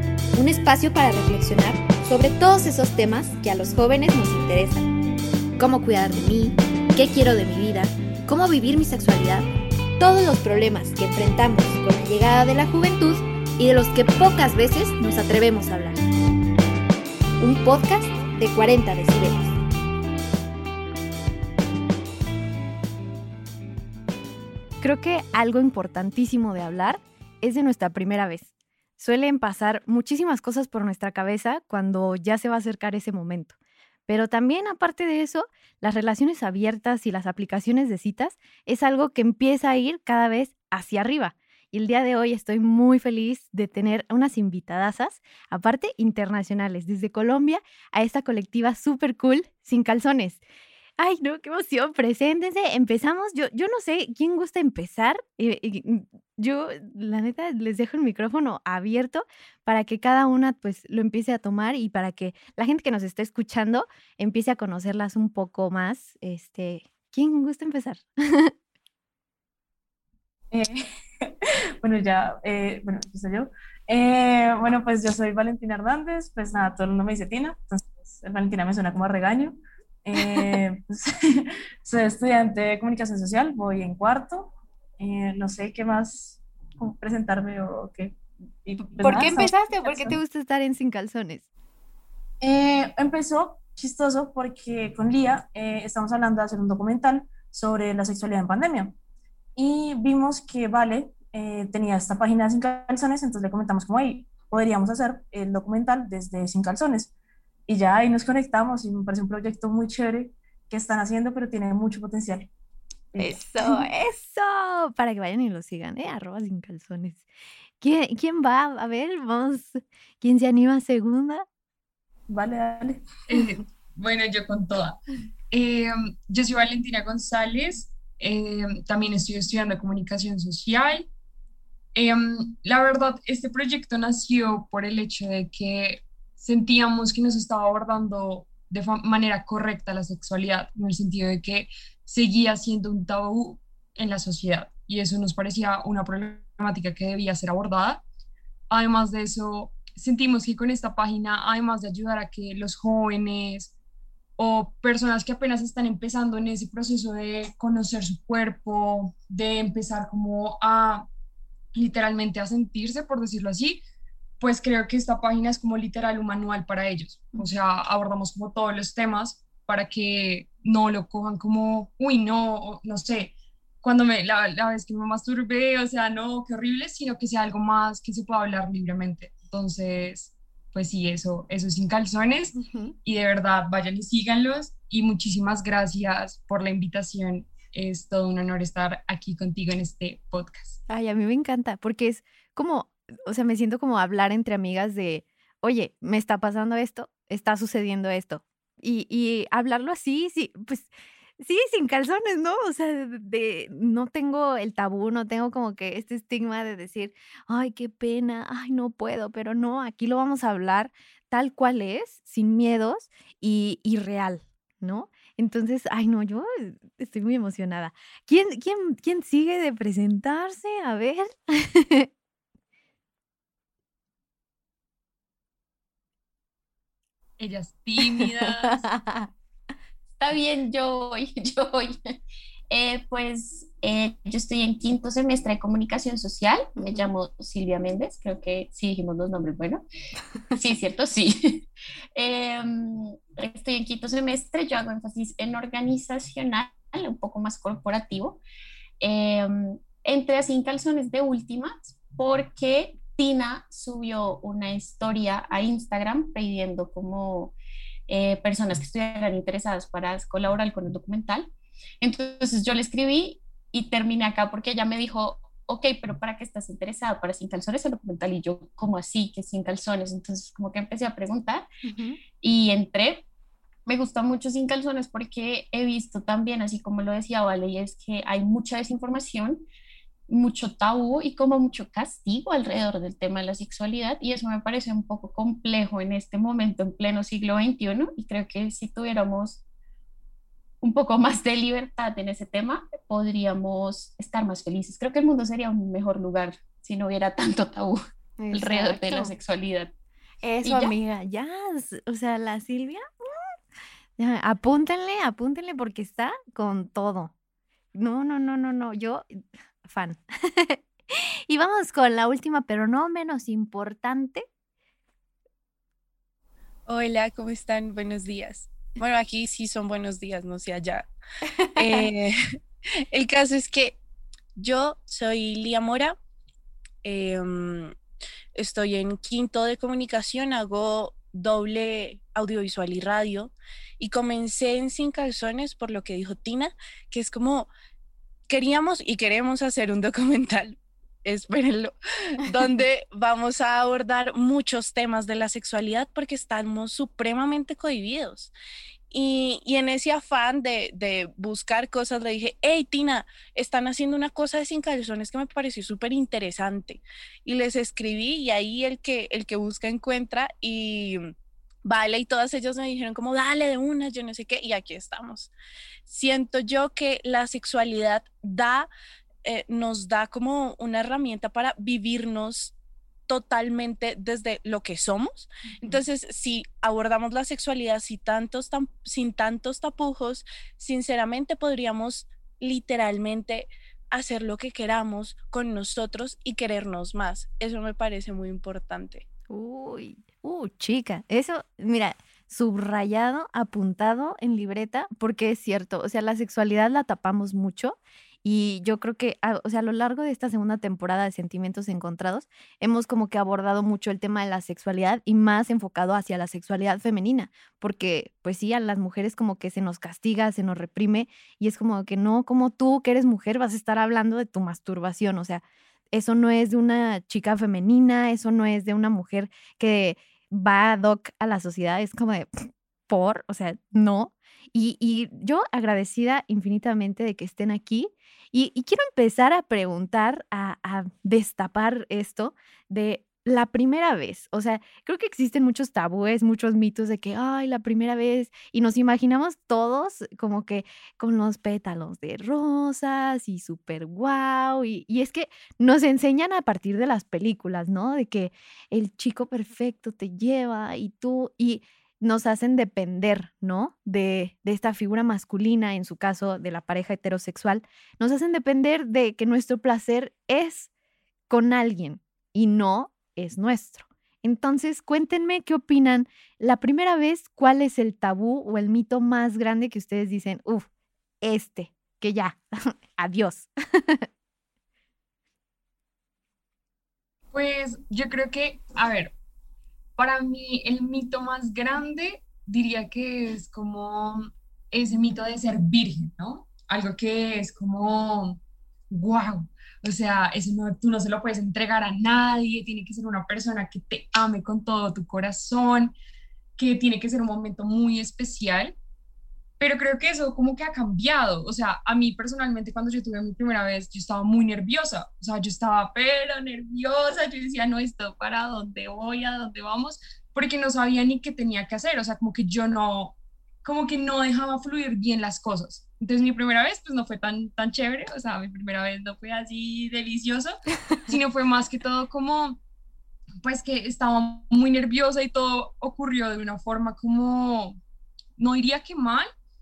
un espacio para reflexionar sobre todos esos temas que a los jóvenes nos interesan. Cómo cuidar de mí, qué quiero de mi vida, cómo vivir mi sexualidad, todos los problemas que enfrentamos con la llegada de la juventud y de los que pocas veces nos atrevemos a hablar. Un podcast de 40 decibeles. Creo que algo importantísimo de hablar es de nuestra primera vez. Suelen pasar muchísimas cosas por nuestra cabeza cuando ya se va a acercar ese momento. Pero también, aparte de eso, las relaciones abiertas y las aplicaciones de citas es algo que empieza a ir cada vez hacia arriba. Y el día de hoy estoy muy feliz de tener unas invitadasas, aparte internacionales, desde Colombia a esta colectiva super cool, sin calzones. Ay, no, qué emoción, preséntense. Empezamos. Yo, yo no sé quién gusta empezar. Mm, yo, la neta, les dejo el micrófono abierto para que cada una pues lo empiece a tomar y para que la gente que nos esté escuchando empiece a conocerlas un poco más. Este, ¿quién gusta empezar? Eh, bueno, ya, eh, bueno, empiezo yo. Eh, bueno, pues yo soy Valentina Hernández, pues nada, todo el mundo me dice Tina, entonces Valentina me suena como a regaño. Eh, soy estudiante de comunicación social, voy en cuarto. Eh, no sé qué más presentarme o qué. Pues ¿Por qué empezaste o por qué te gusta estar en Sin Calzones? Eh, empezó chistoso porque con Lía estamos hablando de hacer un documental sobre la sexualidad en pandemia. Y vimos que Vale tenía esta página Sin Calzones, entonces le comentamos como, ahí podríamos hacer el documental desde Sin Calzones y ya ahí nos conectamos y me parece un proyecto muy chévere que están haciendo, pero tiene mucho potencial. Eso, eso, para que vayan y lo sigan, ¿eh? Arroba sin calzones. ¿Quién, ¿Quién va? A ver, vamos, ¿quién se anima a segunda? Vale, dale. Eh, bueno, yo con toda. Eh, yo soy Valentina González, eh, también estoy estudiando comunicación social. la verdad, este proyecto nació por el hecho de que sentíamos que nos estaba abordando de manera correcta la sexualidad, en el sentido de que seguía siendo un tabú en la sociedad y eso nos parecía una problemática que debía ser abordada. Además de eso, sentimos que con esta página, además de ayudar a que los jóvenes o personas que apenas están empezando en ese proceso de conocer su cuerpo, de empezar como a literalmente a sentirse, por decirlo así, pues creo que esta página es como literal un manual para ellos. O sea, abordamos como todos los temas para que no lo cojan como, uy, no, no sé, cuando me, la, la vez que me masturbé, o sea, no, qué horrible, sino que sea algo más que se pueda hablar libremente. Entonces, pues sí, eso, eso sin calzones. Y de verdad, vayan y síganlos. Y muchísimas gracias por la invitación. Es todo un honor estar aquí contigo en este podcast. Ay, a mí me encanta, porque es como o sea, me siento como hablar entre amigas de, oye, me está pasando esto, está sucediendo esto. Y, y hablarlo así, sí, pues sí, sin calzones, ¿no? O sea, de, no tengo el tabú, no tengo como que este estigma de decir, ay, qué pena, ay, no puedo, pero no, aquí lo vamos a hablar tal cual es, sin miedos y, y real, ¿no? Entonces, ay, no, yo estoy muy emocionada. ¿Quién, quién, quién sigue de presentarse? A ver. ellas tímidas. Está bien, yo voy, yo voy. Eh, pues eh, yo estoy en quinto semestre de comunicación social, me llamo Silvia Méndez, creo que sí dijimos los nombres, bueno, sí, cierto, sí. Em, estoy en quinto semestre, yo hago énfasis en organizacional, un poco más corporativo. Em, entré así en calzones de últimas porque Tina subió una historia a Instagram pidiendo como eh, personas que estuvieran interesadas para colaborar con el documental. Entonces yo le escribí y terminé acá porque ella me dijo, ok, pero ¿para qué estás interesada? ¿Para Sin Calzones el documental? Y yo, ¿cómo así que Sin Calzones? Entonces como que empecé a preguntar y entré. Me gustó mucho Sin Calzones porque he visto también, así como lo decía Vale, y es que hay mucha desinformación mucho tabú y como mucho castigo alrededor del tema de la sexualidad y eso me parece un poco complejo en este momento en pleno siglo XXI y creo que si tuviéramos un poco más de libertad en ese tema, podríamos estar más felices. Creo que el mundo sería un mejor lugar si no hubiera tanto tabú alrededor de la sexualidad. Eso, amiga, ya, o sea, la Silvia, mm, apúntenle, apúntenle porque está con todo. No, no, no, no, no, yo, fan. y vamos con la última, pero no menos importante. Hola, ¿cómo están? Buenos días. Bueno, aquí sí son buenos días, no sé allá. Eh, el caso es que yo soy Lía Mora, em, estoy en quinto de comunicación, hago doble audiovisual y radio y comencé en Sin Calzones por lo que dijo Tina, que es como queríamos y queremos hacer un documental, espérenlo, donde vamos a abordar muchos temas de la sexualidad porque estamos supremamente cohibidos. Y, en ese afán de, buscar cosas, le dije, hey Tina, están haciendo una cosa de sin calzones que me pareció súper interesante. Y les escribí y ahí el que, el que busca encuentra y vale, y todas ellas me dijeron como, dale de una, yo no sé qué, y aquí estamos. Siento yo que la sexualidad da, eh, nos da como una herramienta para vivirnos totalmente desde lo que somos. Entonces, si abordamos la sexualidad sin tantos, sin tantos tapujos, sinceramente podríamos literalmente hacer lo que queramos con nosotros y querernos más. Eso me parece muy importante. Uy, uh, chica, eso, mira, subrayado, apuntado en libreta, porque es cierto, o sea, la sexualidad la tapamos mucho y yo creo que, a, o sea, a lo largo de esta segunda temporada de Sentimientos Encontrados, hemos como que abordado mucho el tema de la sexualidad y más enfocado hacia la sexualidad femenina, porque pues sí, a las mujeres como que se nos castiga, se nos reprime y es como que no, como tú que eres mujer vas a estar hablando de tu masturbación, o sea, eso no es de una chica femenina, eso no es de una mujer que va ad hoc a la sociedad, es como de por, o sea, no. Y, y yo agradecida infinitamente de que estén aquí y, quiero empezar a preguntar, a, destapar esto de la primera vez. O sea, creo que existen muchos tabúes, muchos mitos de que, ay, la primera vez, y nos imaginamos todos como que con los pétalos de rosas y súper guau. Y, y es que nos enseñan a partir de las películas, ¿no? De que el chico perfecto te lleva y tú, y nos hacen depender, ¿no? De, esta figura masculina, en su caso de la pareja heterosexual, nos hacen depender de que nuestro placer es con alguien y no es nuestro. Entonces, cuéntenme qué opinan. La primera vez, ¿cuál es el tabú o el mito más grande que ustedes dicen, uff, este, que ya, adiós? Pues yo creo que, a ver, para mí, el mito más grande diría que es como ese mito de ser virgen, ¿no? Algo que es como, wow, o sea, eso no, tú no se lo puedes entregar a nadie, tiene que ser una persona que te ame con todo tu corazón, que tiene que ser un momento muy especial pero creo que eso como que ha cambiado. O sea, a mí personalmente cuando yo tuve mi primera vez, yo estaba muy nerviosa. O sea, yo estaba pero nerviosa. Yo decía, no, esto para dónde voy, a dónde vamos, porque no sabía ni qué tenía que hacer. O sea, como que yo no, como que no dejaba fluir bien las cosas. Entonces mi primera vez pues no fue tan, tan chévere. O sea, mi primera vez no fue así delicioso, sino fue más que todo como pues que estaba muy nerviosa y todo ocurrió de una forma como, no diría que mal,